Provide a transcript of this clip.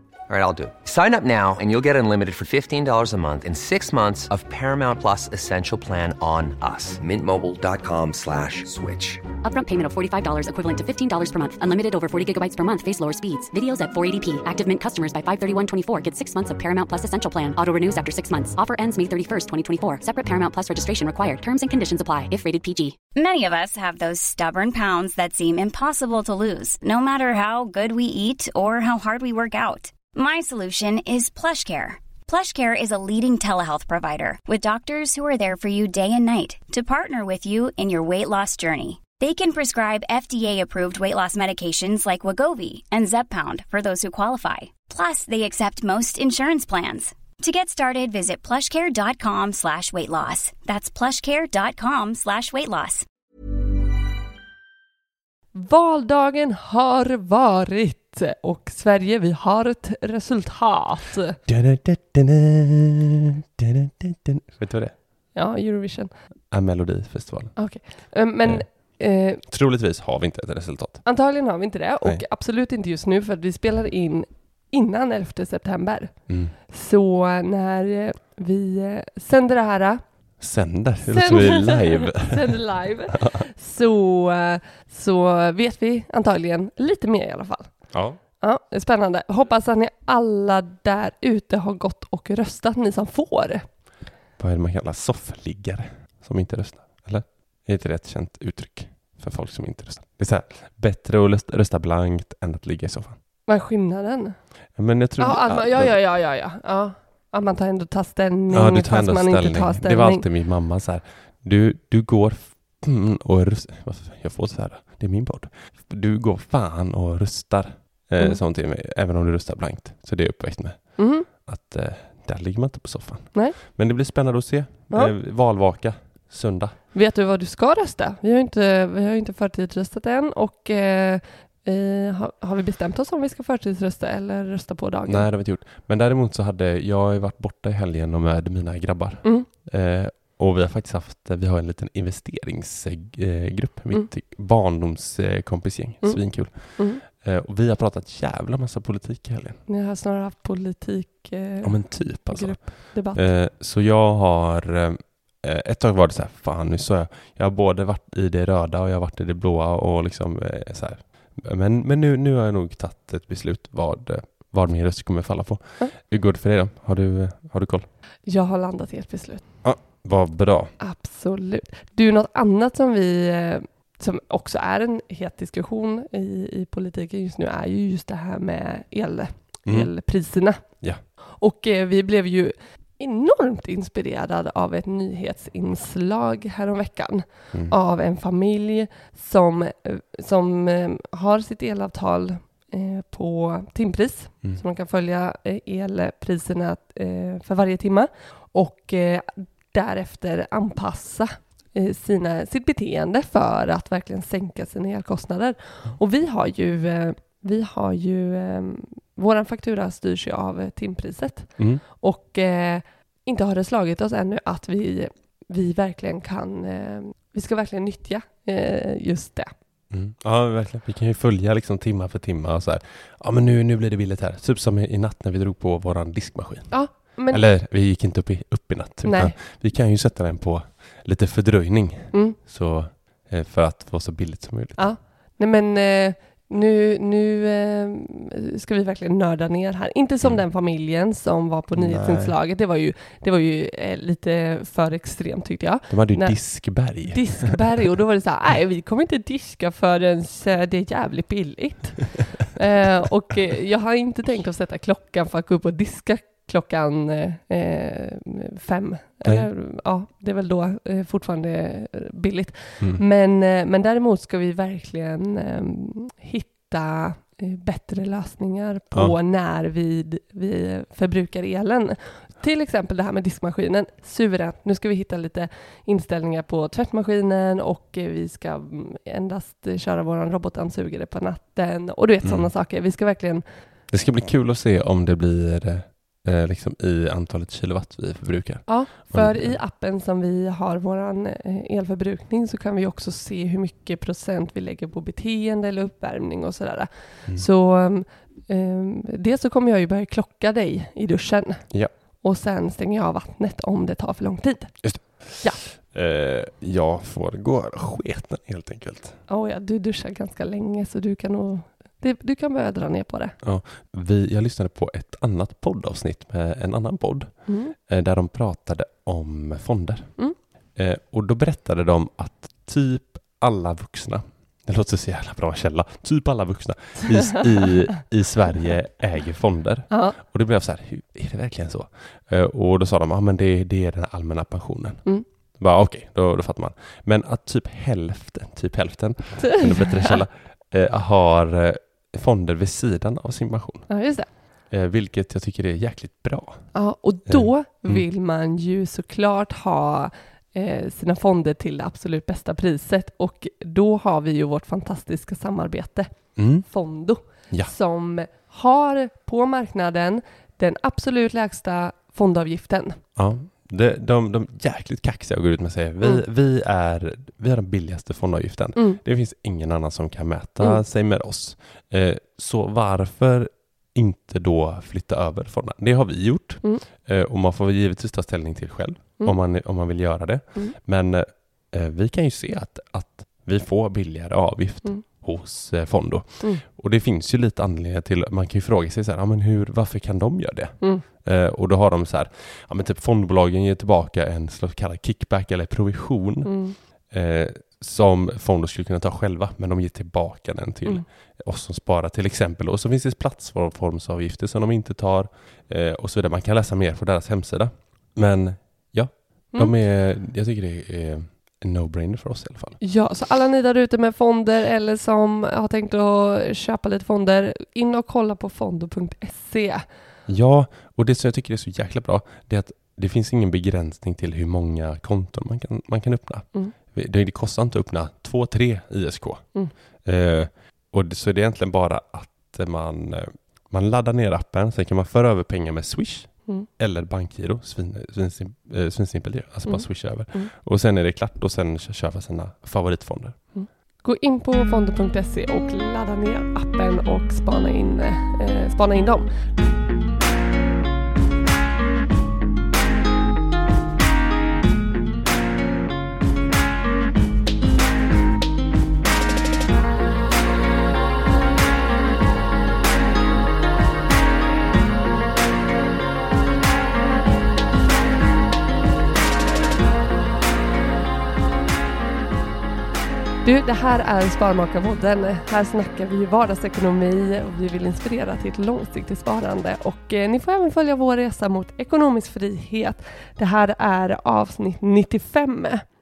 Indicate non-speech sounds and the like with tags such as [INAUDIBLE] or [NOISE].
All right, I'll do it. Sign up now and you'll get unlimited for $15 a month in six months of Paramount Plus Essential Plan on us. Mintmobile.com slash switch. Upfront payment of $45 equivalent to $15 per month. Unlimited over 40 gigabytes per month. Face lower speeds. Videos at 480p. Active Mint customers by 531.24 get six months of Paramount Plus Essential Plan. Auto renews after six months. Offer ends May 31st, 2024. Separate Paramount Plus registration required. Terms and conditions apply if rated PG. Many of us have those stubborn pounds that seem impossible to lose, no matter how good we eat or how hard we work out. My solution is PlushCare. PlushCare is a leading telehealth provider with doctors who are there for you day and night to partner with you in your weight loss journey. They can prescribe FDA-approved weight loss medications like Wagovi and Zepbound for those who qualify. Plus, they accept most insurance plans. To get started, visit plushcare.com slash weight loss. That's plushcare.com slash weight loss. Valdagen har varit och Sverige, vi har ett resultat. Vet du vad det är? Ja, Eurovision. Ja, Melodifestivalen. Okej. Eh, Men eh, Troligtvis har vi inte ett resultat. antagligen har vi inte det och Nej. absolut inte just nu för att vi spelar in innan 11 september. Mm. Så när eh, vi eh, sänder det här Sänder, det låter som vi är live. [LAUGHS] sänder live så, eh, så vet vi antagligen lite mer i alla fall. Ja. Ja, det är spännande. Hoppas att ni alla där ute har gått och röstat, ni som får. Vad är det man kallar soffliggare som inte röstar? Eller? Är inte det ett känt uttryck för folk som inte röstar? Det är så här, bättre att rösta- rösta blankt än att ligga i soffan. Vad är skillnaden? Men jag tror Ja, att man, ja, ja, ja, ja, ja, ja. Att man tar ändå tar ställning Ja, du tar fast man ställning. inte tar ställning. Det var alltid min mamma så här. Du, du går [CLEARS THROAT] och röstar. Jag får så här. Det är min podd. Du går fan och röstar. Eh, Mm. Sånt till mig, även om du röstar blankt. Så det är jag uppväxt med. Mhm. Att eh, där ligger man inte på soffan. Nej. Men det blir spännande att se. Ja. Eh, valvaka, söndag. Vet du vad du ska rösta? Vi har ju inte, vi har inte förtidsröstat än och eh, eh, har, har vi bestämt oss om vi ska förtidsrösta eller rösta på dagen? Nej, det har vi inte gjort. Men däremot så hade jag varit borta i helgen med mina grabbar. Mm. Eh, och vi har faktiskt haft, vi har en liten investeringsgrupp, Mm. mitt barndomskompisgäng. Mm. Svinkul. Mm. Eh, och vi har pratat jävla massa politik i helgen. Ni har snarare haft politik, eh, Ja men typ alltså. gruppdebatt. Eh, så jag har, eh, ett tag var det så här, fan nu sa jag, jag har både varit i det röda och jag har varit i det blåa och liksom eh, så här. Men, men nu, nu har jag nog tagit ett beslut vad, eh, vad min röst kommer falla på. Ja. Hur går det för dig då? Har du, eh, har du koll? Jag har landat i ett beslut. Vad bra. Absolut. Du, något annat som vi eh, som också är en het diskussion i, i politiken just nu är ju just det här med el, Mm. elpriserna. Ja. Och eh, vi blev ju enormt inspirerade av ett nyhetsinslag häromveckan Mm. av en familj som, eh, som eh, har sitt elavtal eh, på timpris Mm. så man kan följa elpriserna för varje timme och därefter anpassa sina, sitt beteende för att verkligen sänka sina elkostnader. Och vi har ju, eh, vi har ju eh, våran faktura styrs ju av eh, timpriset Mm. och eh, inte har det slagit oss ännu att vi, vi verkligen kan, eh, vi ska verkligen nyttja eh, just det. Mm. Ja, verkligen. Vi kan ju följa liksom timma för timma och så här. Ja, men nu, nu blir det billigt här. Typ som i, natt när vi drog på våran diskmaskin. Ja, men, Eller vi gick inte upp i, upp i natt. Nej. vi kan ju sätta den på lite fördröjning. Mm. Så, eh, för att få så billigt som möjligt. Ja, nej men eh, nu, nu eh, ska vi verkligen nörda ner här. Inte som Mm. den familjen som var på nyhetsinslaget. Det var ju, det var ju lite för extremt tyckte jag. De hade ju Nej. diskberg. Diskberg och då var det så här, nej vi kommer inte diska förrän det är jävligt billigt. [LAUGHS] eh, och jag har inte tänkt att sätta klockan för att gå upp och diska klockan eh, fem. Nej. Eller, ja, det är väl då eh, fortfarande billigt. Mm. Men, eh, men däremot ska vi verkligen eh, hitta eh, bättre lösningar på Ja. när vi, vi förbrukar elen. Till exempel det här med diskmaskinen, suveränt. Nu ska vi hitta lite inställningar på tvättmaskinen och eh, vi ska mm, endast eh, köra vår robotdammsugare på natten och du vet Mm. sådana saker. Vi ska verkligen Det ska bli kul att se om det blir eh, liksom i antalet kilowatt vi förbrukar. Ja, för i appen som vi har vår elförbrukning så kan vi också se hur mycket procent vi lägger på beteende eller uppvärmning och sådär. Mm. Så um, dels så kommer jag ju börja klocka dig i duschen. Ja. Och sen stänger jag av vattnet om det tar för lång tid. Eh, jag får gå sketen helt enkelt. Oh ja, du duschar ganska länge så du kan nog det, du kan börja dra ner på det. Vi, jag lyssnade på ett annat poddavsnitt med en annan podd Mm. eh, där de pratade om fonder. Mm. Eh, och då berättade de att typ alla vuxna, det låter så jävla bra källa, typ alla vuxna i, i, i Sverige äger fonder. Ja, Och då blev så här, hur, är det verkligen så? Eh, och då sa de, ja ah, men det, det är den allmänna pensionen. Mm. Bara Okej, då, då fattar man. Men att typ hälften, typ hälften, ännu bättre källa, [LAUGHS] eh, har eh, fonder vid sidan av sin pension. ja, just det. Eh, vilket jag tycker är jäkligt bra. Ja, och då Mm. vill man ju såklart ha eh, sina fonder till det absolut bästa priset och då har vi ju vårt fantastiska samarbete Mm. Fondo Ja. som har på marknaden den absolut lägsta fondavgiften. Ja. De, de, de är jäkligt kaxiga och går ut med att säga vi, Mm. vi, är, vi har den billigaste fondavgiften. Mm. Det finns ingen annan som kan mäta Mm. sig med oss. Eh, så varför inte då flytta över fonderna? Det har vi gjort Mm. eh, och man får givetvis ta ställning till själv Mm. om, man, om man vill göra det. Mm. Men eh, vi kan ju se att, att vi får billigare avgift. Hos eh, Fondo. Mm. Och det finns ju lite anledningar till, man kan ju fråga sig så här, ja, men hur, varför kan de göra det? Mm. Eh, och då har de så här, ja men typ fondbolagen ger tillbaka en så kallad kickback eller provision Mm. eh, som Fondo skulle kunna ta själva, men de ger tillbaka den till Mm. oss som sparar till exempel. Och så finns det plattformsavgifter som de inte tar eh, och så vidare. Man kan läsa mer på deras hemsida. Men ja, de Mm. är, jag tycker det är en no-brainer för oss i alla fall. Ja, så alla ni där ute med fonder eller som har tänkt att köpa lite fonder, in och kolla på fondo.se. Ja, och det som jag tycker är så jäkla bra, det är att det finns ingen begränsning till hur många konton man kan, man kan öppna. Mm. Det, det kostar inte att öppna två, tre ISK. Mm. Eh, och det, så är det egentligen bara att man, eh, man laddar ner appen, sen kan man föra över pengar med Swish Mm. eller bankgiro, svin, svin, eh, svinsimpelt ju, alltså Mm. bara swisha över. Mm. Och sen är det klart och sen kö- köpa sina favoritfonder. Gå in på fondo.se och ladda ner appen och spana in, eh, spana in dem. Du, det här är Sparmakarpodden. Här snackar vi vardagsekonomi och vi vill inspirera till ett långsiktigt sparande. Och eh, ni får även följa vår resa mot ekonomisk frihet. Det här är avsnitt 95.